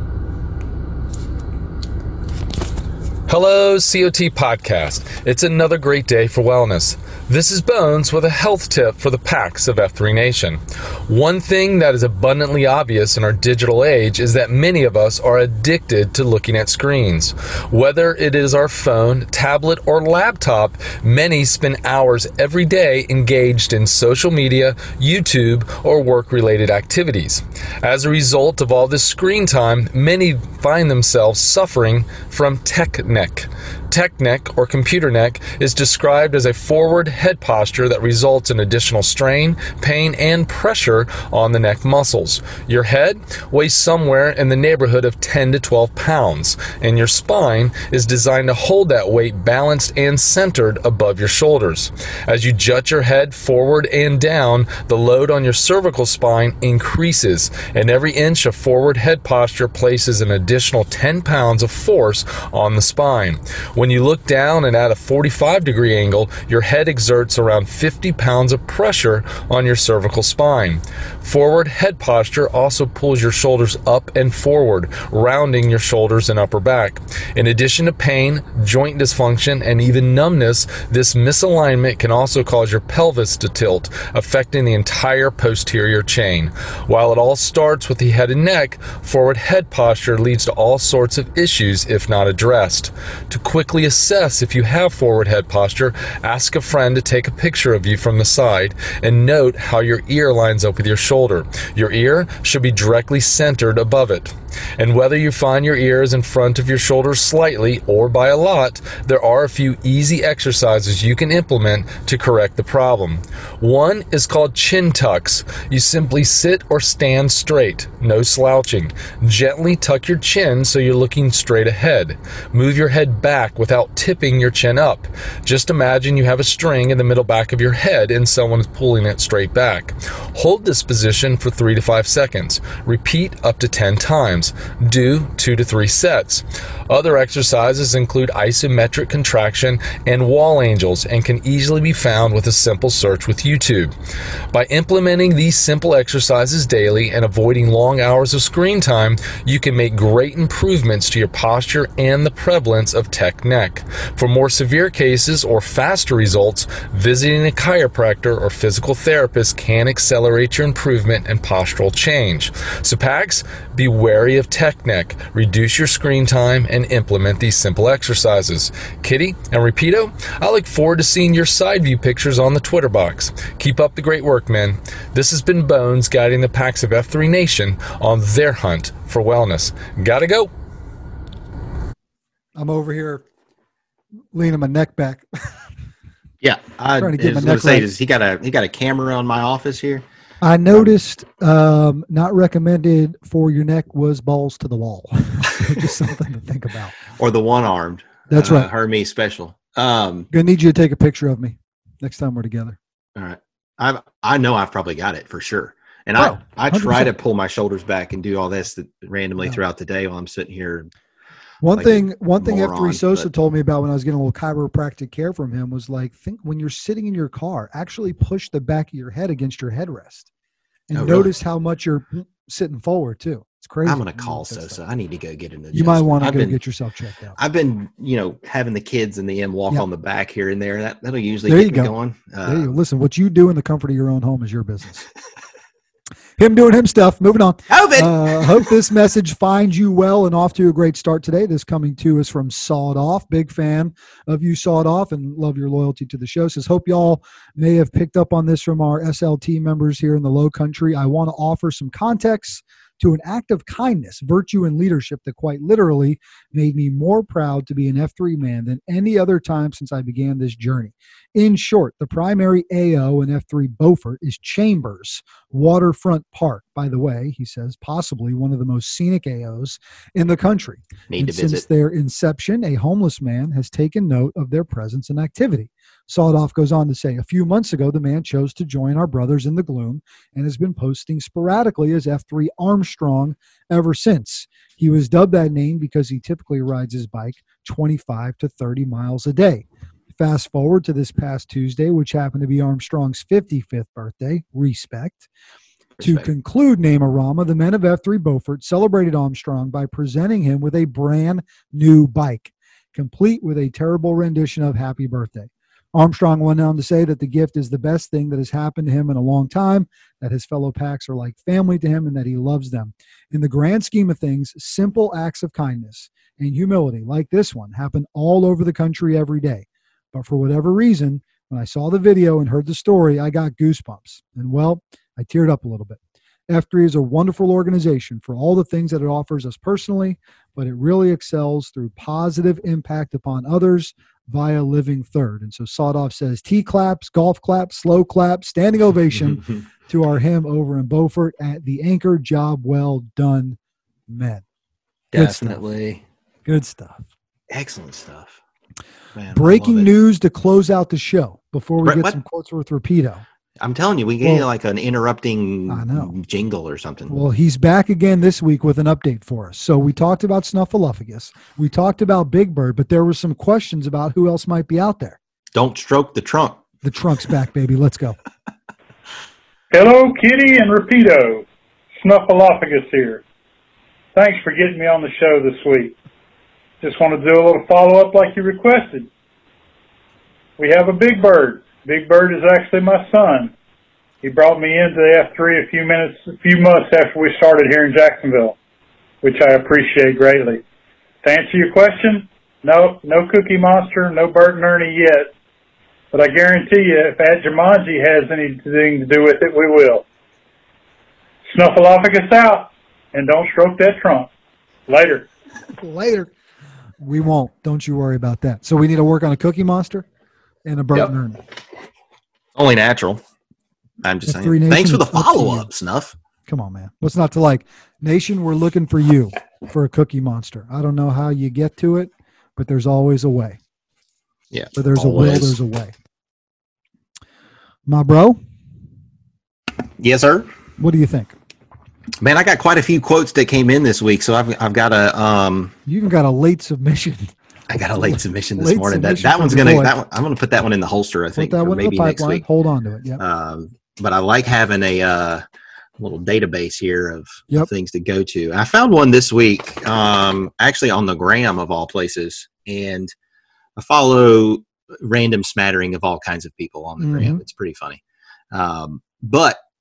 Hello, COT Podcast. It's another great day for wellness. This is Bones with a health tip for the PAX of F3 Nation. One thing that is abundantly obvious in our digital age is that many of us are addicted to looking at screens. Whether it is our phone, tablet, or laptop, many spend hours every day engaged in social media, YouTube, or work related activities. As a result of all this screen time, many find themselves suffering from tech neck. Tech neck or computer neck is described as a forward head posture that results in additional strain, pain, and pressure on the neck muscles. Your head weighs somewhere in the neighborhood of 10 to 12 pounds, and your spine is designed to hold that weight balanced and centered above your shoulders. As you jut your head forward and down, the load on your cervical spine increases, and every inch of forward head posture places an additional 10 pounds of force on the spine. When you look down and at a 45 degree angle, your head exerts around 50 pounds of pressure on your cervical spine. Forward head posture also pulls your shoulders up and forward, rounding your shoulders and upper back. In addition to pain, joint dysfunction, and even numbness, this misalignment can also cause your pelvis to tilt, affecting the entire posterior chain. While it all starts with the head and neck, forward head posture leads to all sorts of issues if not addressed. To quickly assess if you have forward head posture, ask a friend to take a picture of you from the side and note how your ear lines up with your shoulder. Your ear should be directly centered above it. And whether you find your ears in front of your shoulders slightly or by a lot, there are a few easy exercises you can implement to correct the problem. One is called chin tucks. You simply sit or stand straight, no slouching. Gently tuck your chin so you're looking straight ahead. Move your head back without tipping your chin up. Just imagine you have a string in the middle back of your head and someone is pulling it straight back. Hold this position for 3 to 5 seconds. Repeat up to 10 times. Do 2 to 3 sets. Other exercises include isometric contraction and wall angels and can easily be found with a simple search with YouTube. By implementing these simple exercises daily and avoiding long hours of screen time, you can make great improvements to your posture and the prevalence of tech neck. For more severe cases or faster results, visiting a chiropractor or physical therapist can accelerate your improvement and postural change. So, PAX, be wary of tech neck, reduce your screen time, and implement these simple exercises. Kitty and Rapido, I look forward to seeing your side view pictures on the Twitter box. Keep up the great work, men. This has been Bones guiding the PAX of F3 Nation on their hunt for wellness. Gotta go. I'm over here leaning my neck back. yeah, I, Trying to get was my going neck to say, right. does he got a he got a camera on my office here? I noticed um, not recommended for your neck was balls to the wall. Just something to think about. Or the one armed? That's uh, right. Hermes special. Um, Gonna need you to take a picture of me next time we're together. all right, I I know I've probably got it for sure. And Oh, I I try 100%. to pull my shoulders back and do all this randomly throughout the day while I'm sitting here. One like thing, one thing moron, F3 Sosa but- told me about when I was getting a little chiropractic care from him was like, think when you're sitting in your car, actually push the back of your head against your headrest, and Oh, really? notice how much you're sitting forward too. It's crazy. I'm gonna call Sosa. I need to go get an. You might want to go been- get yourself checked out. I've been, you know, having the kids in the M walk Yeah. on the back here and there. That that'll usually There get you me go. going. Uh, there you go. Listen, what you do in the comfort of your own home is your business. him doing him stuff. Moving on. COVID. Uh, hope this message finds you well and off to a great start today. This coming to us from Sawed Off. Big fan of you, Sawed Off, and love your loyalty to the show. Says, hope y'all may have picked up on this from our SLT members here in the Low Country. I want to offer some context to an act of kindness, virtue, and leadership that quite literally made me more proud to be an F3 man than any other time since I began this journey. In short, the primary AO in F3 Beaufort is Chambers Waterfront Park. By the way, he says possibly one of the most scenic AOs in the country. Need and to since visit. their inception, a homeless man has taken note of their presence and activity. Sawdoff goes on to say, a few months ago, the man chose to join our brothers in the gloom and has been posting sporadically as F3 Armstrong ever since. He was dubbed that name because he typically rides his bike 25 to 30 miles a day. Fast forward to this past Tuesday, which happened to be Armstrong's 55th birthday. Respect. To conclude Name-O-Rama, the men of F3 Beaufort celebrated Armstrong by presenting him with a brand new bike, complete with a terrible rendition of Happy Birthday. Armstrong went on to say that the gift is the best thing that has happened to him in a long time, that his fellow Pax are like family to him, and that he loves them. In the grand scheme of things, simple acts of kindness and humility like this one happen all over the country every day. But for whatever reason, when I saw the video and heard the story, I got goosebumps. And well, I teared up a little bit. F3 is a wonderful organization for all the things that it offers us personally, but it really excels through positive impact upon others via living third. And so Sawdoff says T claps, golf claps, slow claps, standing ovation to our him over in Beaufort at the anchor job well done, men. Good stuff. Definitely. Good stuff. Excellent stuff. Man, Breaking news to close out the show before we Right, get what? some quotes with Rapido. I'm telling you, we get Well- like an interrupting jingle or something. Well, he's back again this week with an update for us. So we talked about Snuffleupagus, we talked about Big Bird, but there were some questions about who else might be out there. Don't stroke the trunk. The trunk's back, baby. Let's go. Hello, Kitty and Rapido. Snuffleupagus here. Thanks for getting me on the show this week. Just want to do a little follow up like you requested. We have a big bird. Big Bird is actually my son. He brought me into the F3 a few minutes, a few months after we started here in Jacksonville, which I appreciate greatly. To answer your question, no, no Cookie Monster, no Bert and Ernie yet, but I guarantee you, if Aunt Jumanji has anything to do with it, we will. Snuffleupagus out, and don't stroke that trunk. Later. Later. We won't. Don't you worry about that. So we need to work on a Cookie Monster and a Bert Yep. and Ernie. Only natural. I'm just F3 saying. Thanks for the it's up to follow up, Snuff. Come on, man. What's not to like? Nation, we're looking for you for a Cookie Monster. I don't know how you get to it, but there's always a way. Yeah. Where there's a will, there's a way. My bro, Yes, sir. what do you think? Man, I got quite a few quotes that came in this week, so I've I've got a um You even got a late submission. I got a late submission this Late morning. That submission that from one's gonna that one, I'm gonna put that one in the holster. I Put think that for one maybe next week. Hold on to it. Yeah. Um, but I like having a uh, little database here of, Yep. things to go to. I found one this week, um, actually on the gram of all places, and I follow random smattering of all kinds of people on the gram. Mhm. It's pretty funny. Um, but